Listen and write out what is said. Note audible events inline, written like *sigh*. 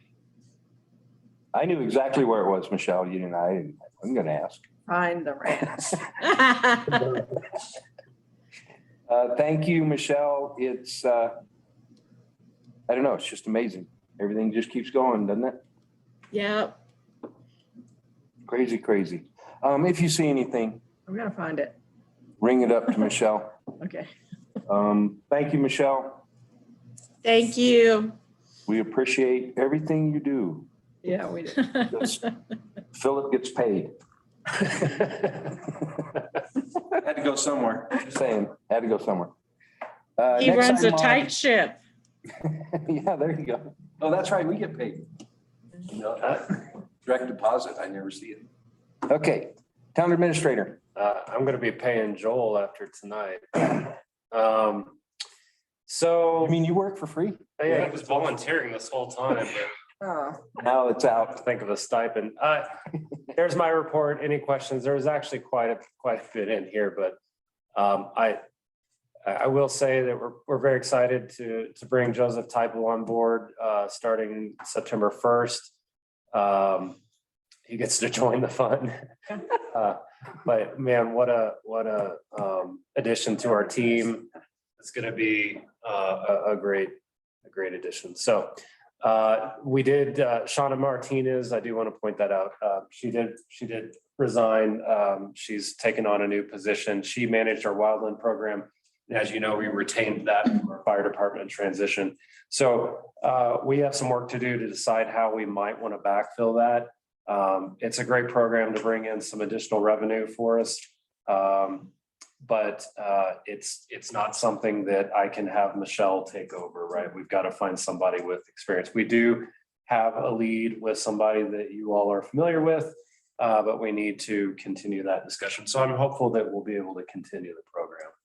I knew exactly where it was, Michelle. You didn't, I, didn't- I'm gonna ask. find the ranch. Uh, thank you, Michelle. It's, uh, I don't know, it's just amazing. Everything just keeps going, doesn't it? *laughs* Yep, Crazy, crazy. Um, if you see anything, I'm gonna find it. ring it up to Michelle. Okay. Um, thank you, Michelle. thank you. We appreciate everything you do. Yeah, we did. *laughs* Just Philip gets paid. *laughs* Had to go somewhere. Just Saying, had to go somewhere. Uh, He next runs a item on- tight ship. *laughs* Yeah, there you go. Oh, that's right, we get paid. No, uh, Direct deposit, I never see it. Okay, town administrator. Uh, I'm gonna be paying Joel after tonight. Um, so, I mean, you work for free? yeah, he was volunteering this whole time, but Oh, Now it's I have out. to think of a stipend. Uh, *laughs* there's my report. Any questions? There was actually quite a, quite a bit in here, but um, I, I I will say that we're, we're very excited to, to bring Joseph Typel on board, uh, starting September first. Um, he gets to *laughs* join the fun. Uh, But man, what a, what a, um, addition to our team. It's gonna be, uh, a, a great, a great addition. So, uh, we did, uh, Shauna Martinez, I do want to point that out. Uh, she did, she did resign. Um, she's taken on a new position. She managed our wildland program. And as you know, we retained that from our fire department transition. So, uh, we have some work to do to decide how we might want to backfill that. Um, it's a great program to bring in some additional revenue for us. Um, but, uh, it's, it's not something that I can have Michelle take over, right? We've got to find somebody with experience. We do have a lead with somebody that you all are familiar with, uh, but we need to continue that discussion. So I'm hopeful that we'll be able to continue the program.